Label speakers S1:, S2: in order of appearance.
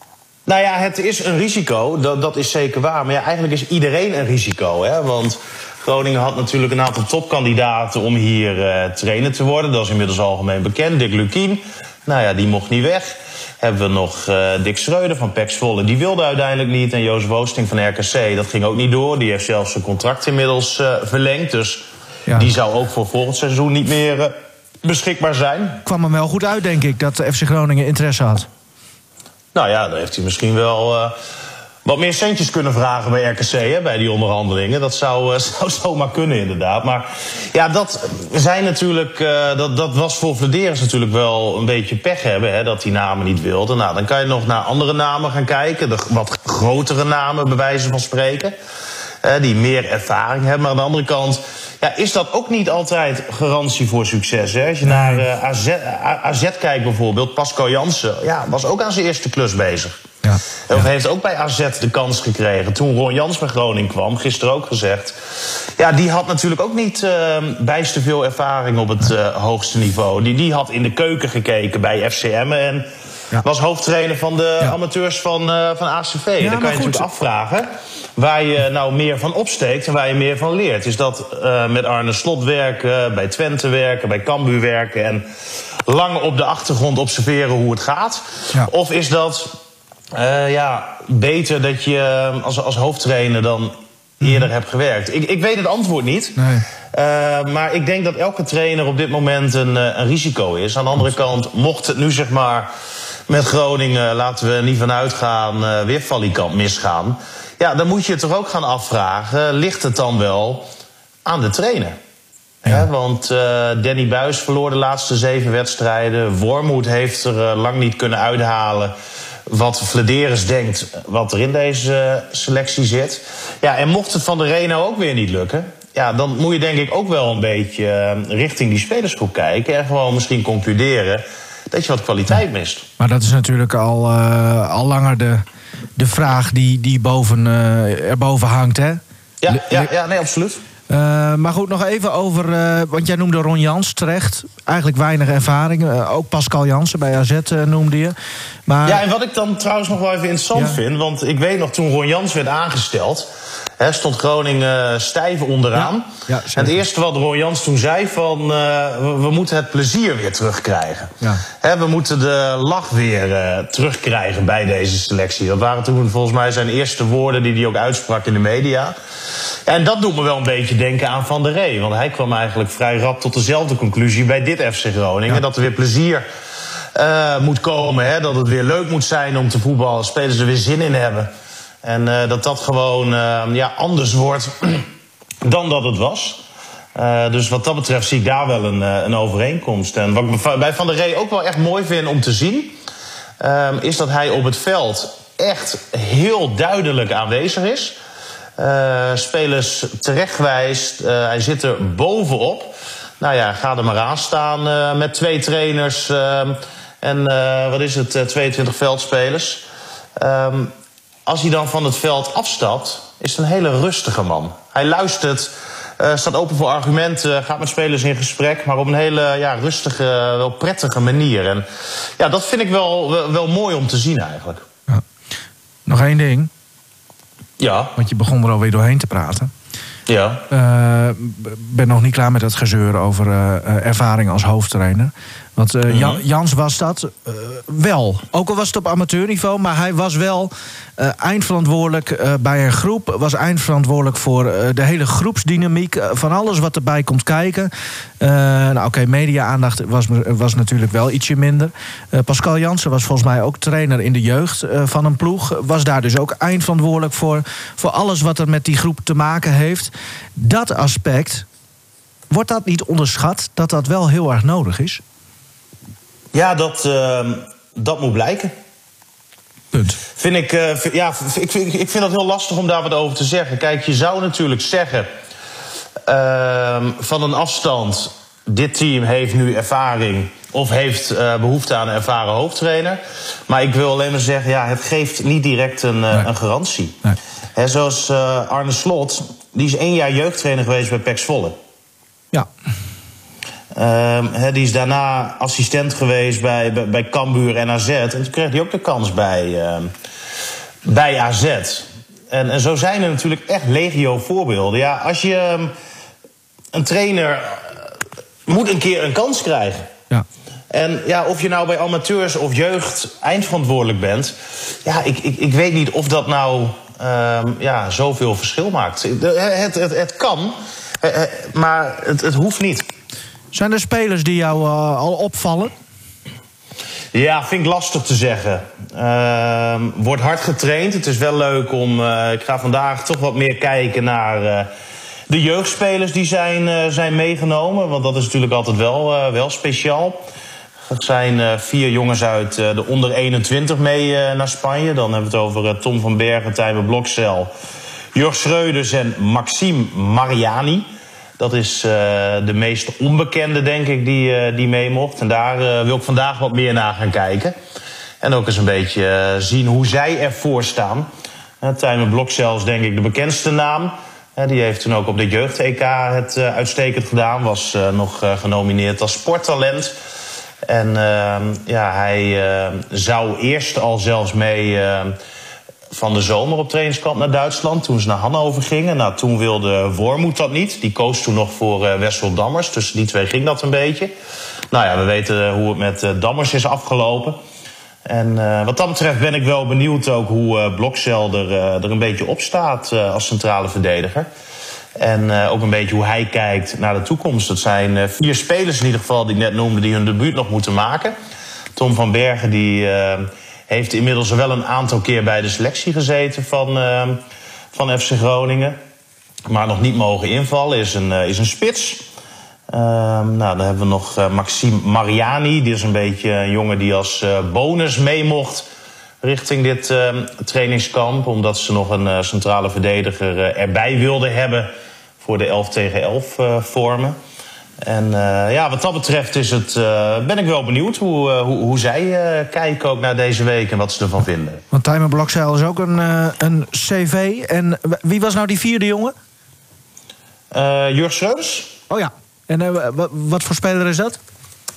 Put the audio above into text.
S1: Nou ja, het is een risico, dat, dat is zeker waar. Maar ja, eigenlijk is iedereen een risico. Hè? Want Groningen had natuurlijk een aantal topkandidaten om hier uh, trainer te worden. Dat is inmiddels algemeen bekend. Dick Lukien, nou ja, die mocht niet weg. Hebben we nog uh, Dick Schreuder van Pek Zwolle. Die wilde uiteindelijk niet. En Jozef Woosting van RKC, dat ging ook niet door. Die heeft zelfs zijn contract inmiddels uh, verlengd. Dus ja. die zou ook voor volgend seizoen niet meer beschikbaar zijn.
S2: Kwam hem wel goed uit, denk ik, dat FC Groningen interesse had.
S1: Nou ja, dan heeft hij misschien wel wat meer centjes kunnen vragen bij RKC hè, bij die onderhandelingen. Dat zou, uh, zou zomaar kunnen, inderdaad. Maar ja, dat zijn natuurlijk. Uh, dat, dat was voor Vladeris natuurlijk wel een beetje pech hebben, hè, dat die namen niet wilden. Nou, dan kan je nog naar andere namen gaan kijken. De wat grotere namen, bij wijze van spreken. Uh, die meer ervaring hebben. Maar aan de andere kant ja, is dat ook niet altijd garantie voor succes. Hè? Als je naar AZ, AZ kijkt bijvoorbeeld, Pascal Jansen ja, was ook aan zijn eerste klus bezig. Ja. Of heeft ook bij AZ de kans gekregen. Toen Ron Jans bij Groningen kwam, gisteren ook gezegd. Ja, die had natuurlijk ook niet uh, bijster veel ervaring op het uh, hoogste niveau. Die, die had in de keuken gekeken bij FCM en ja. was hoofdtrainer van de ja. amateurs van, uh, van ACV. Ja, Dan kan je natuurlijk afvragen waar je nou meer van opsteekt en waar je meer van leert. Is dat uh, met Arne Slot werken, bij Twente werken, bij Cambuur werken... en lang op de achtergrond observeren hoe het gaat? Of is dat uh, ja, beter dat je eh, als, als hoofdtrainer dan eerder hebt gewerkt? Ik, ik weet het antwoord niet. Nee. Uh, maar ik denk dat elke trainer op dit moment een, een risico is. Aan de andere kant, mocht het nu zeg maar met Groningen, laten we niet vanuit gaan, uh, weer valikant misgaan. Ja, dan moet je het toch ook gaan afvragen. Ligt het dan wel aan de trainer? Ja. Want uh, Danny Buis verloor de laatste zeven wedstrijden. Wormoed heeft er lang niet kunnen uithalen wat Vladeris denkt wat er in deze selectie zit. Ja, en mocht het van de Reno ook weer niet lukken... Ja, dan moet je denk ik ook wel een beetje eh, richting die spelersgroep kijken... en gewoon misschien concluderen dat je wat kwaliteit mist.
S2: Maar dat is natuurlijk al, uh, al langer de, de vraag die, die boven, uh, erboven hangt, hè?
S1: Ja, ja, ja nee, absoluut.
S2: Uh, maar goed, nog even over. Uh, want jij noemde Ron Jans terecht. Eigenlijk weinig ervaring. Uh, ook Pascal Jansen bij AZ noemde je.
S1: Maar... Ja, en wat ik dan trouwens nog wel even interessant ja. vind. Want ik weet nog toen Ron Jans werd aangesteld. Stond Groningen stijf onderaan. Ja, ja, en het eerste wat Ron Jans toen zei: van we, we, moeten het plezier weer terugkrijgen. Hè, we moeten de lach weer terugkrijgen bij deze selectie. Dat waren toen volgens mij zijn eerste woorden die hij ook uitsprak in de media. En dat doet me wel een beetje denken aan Van der Rey. Want hij kwam eigenlijk vrij rap tot dezelfde conclusie bij dit FC Groningen. Ja. Dat er weer plezier uh, moet komen. Hè? Dat het weer leuk moet zijn om te voetballen. Spelers er weer zin in hebben. En uh, dat dat gewoon uh, ja, anders wordt dan dat het was. dus wat dat betreft zie ik daar wel een, een overeenkomst. En wat ik bij Van der Rey ook wel echt mooi vind om te zien... is dat hij op het veld echt heel duidelijk aanwezig is... Spelers terechtwijst. Hij zit er bovenop. Nou ja, ga er maar aan staan met twee trainers en wat is het, 22 veldspelers. Um, als hij dan van het veld afstapt, is het een hele rustige man. Hij luistert, staat open voor argumenten, gaat met spelers in gesprek, maar op een hele ja, rustige, wel prettige manier. En ja, dat vind ik wel, wel, wel mooi om te zien eigenlijk. Ja.
S2: Nog één ding.
S1: Ja.
S2: Want je begon er alweer doorheen te praten.
S1: Ja.
S2: Uh, ben nog niet klaar met dat gezeur over uh, ervaring als hoofdtrainer. Want uh, Jan, Jans was dat wel. Ook al was het op amateurniveau, maar hij was wel uh, eindverantwoordelijk bij een groep. Was eindverantwoordelijk voor de hele groepsdynamiek. van alles wat erbij komt kijken. nou, Oké, okay, media-aandacht was, was natuurlijk wel ietsje minder. Pascal Jansen was volgens mij ook trainer in de jeugd van een ploeg. Was daar dus ook eindverantwoordelijk voor. Voor alles wat er met die groep te maken heeft. Dat aspect. Wordt dat niet onderschat dat dat wel heel erg nodig is?
S1: Ja, dat, ehm, dat moet blijken.
S2: Punt.
S1: Vind ik, eh, ja, ik, vind, ik vind dat heel lastig om daar wat over te zeggen. Kijk, je zou natuurlijk zeggen ehm, van een afstand... dit team heeft nu ervaring of heeft eh, behoefte aan een ervaren hoofdtrainer. Maar ik wil alleen maar zeggen, ja, het geeft niet direct een, eh,
S2: Nee.
S1: een garantie.
S2: Nee.
S1: Hè, zoals Arne Slot, die is één jaar jeugdtrainer geweest bij PEC Zwolle.
S2: Ja.
S1: Ehm, die is daarna assistent geweest bij, bij, bij Cambuur en AZ. En toen kreeg hij ook de kans bij, ehm, bij AZ. En, en zo zijn er natuurlijk echt legio voorbeelden. Ja, als je ehm, een trainer eh, moet een keer een kans krijgen.
S2: Ja.
S1: En ja, of je nou bij amateurs of jeugd eindverantwoordelijk bent... ja, ik, ik, ik weet niet of dat nou ja, zoveel verschil maakt. De- Het, het, het kan, eh, eh, maar het, het hoeft niet.
S2: Zijn er spelers die jou eh, al opvallen?
S1: Ja, vind ik lastig te zeggen. Ehm, wordt hard getraind. Het is wel leuk om. eh, ik ga vandaag toch wat meer kijken naar eh, de jeugdspelers die zijn, zijn meegenomen. Want dat is natuurlijk altijd wel, wel speciaal. Er zijn vier jongens uit de onder 21 mee naar Spanje. Dan hebben we het over Tom van Bergen, Tijmen Blokcel, Jurg Schreuders en Maxime Mariani. Dat is eh, de meest onbekende, denk ik, die, eh, die mee mocht. En daar eh, wil ik vandaag wat meer naar gaan kijken. En ook eens een beetje zien hoe zij ervoor staan. Uh, Tijmen Blokcel is denk ik de bekendste naam. Die heeft toen ook op de jeugd-EK het uitstekend gedaan. Was nog genomineerd als sporttalent. En ehm, ja, hij zou eerst al zelfs mee van de zomer op trainingskamp naar Duitsland. Toen ze naar Hannover gingen. Nou, toen wilde Wormoed dat niet. Die koos toen nog voor eh, Wessel Dammers. Tussen die twee ging dat een beetje. Nou ja, we weten hoe het met eh, Dammers is afgelopen. En eh, wat dat betreft ben ik wel benieuwd ook hoe eh Blokcel er, eh, er een beetje op staat eh, als centrale verdediger. En eh, ook een beetje hoe hij kijkt naar de toekomst. Dat zijn eh, vier spelers in ieder geval die ik net noemde... die hun debuut nog moeten maken. Tom van Bergen die, eh, heeft inmiddels wel een aantal keer bij de selectie gezeten van, eh, van FC Groningen. Maar nog niet mogen invallen, is een, eh, is een spits. Ehm, nou, dan hebben we nog eh, Maxime Mariani. Die is een beetje een jongen die als eh, bonus mee mocht richting dit eh, trainingskamp. Omdat ze nog een centrale verdediger erbij wilden hebben voor de 11 tegen 11 eh, vormen. En eh, ja, wat dat betreft is het, eh, ben ik wel benieuwd hoe, eh, hoe, hoe zij kijken ook naar deze week en wat ze ervan vinden.
S2: Want Tijmen Blokzeil is ook een, een cv. En wie was nou die vierde jongen?
S1: Eh Jurg Schreus?
S2: Oh ja. En wa- wat voor speler is dat?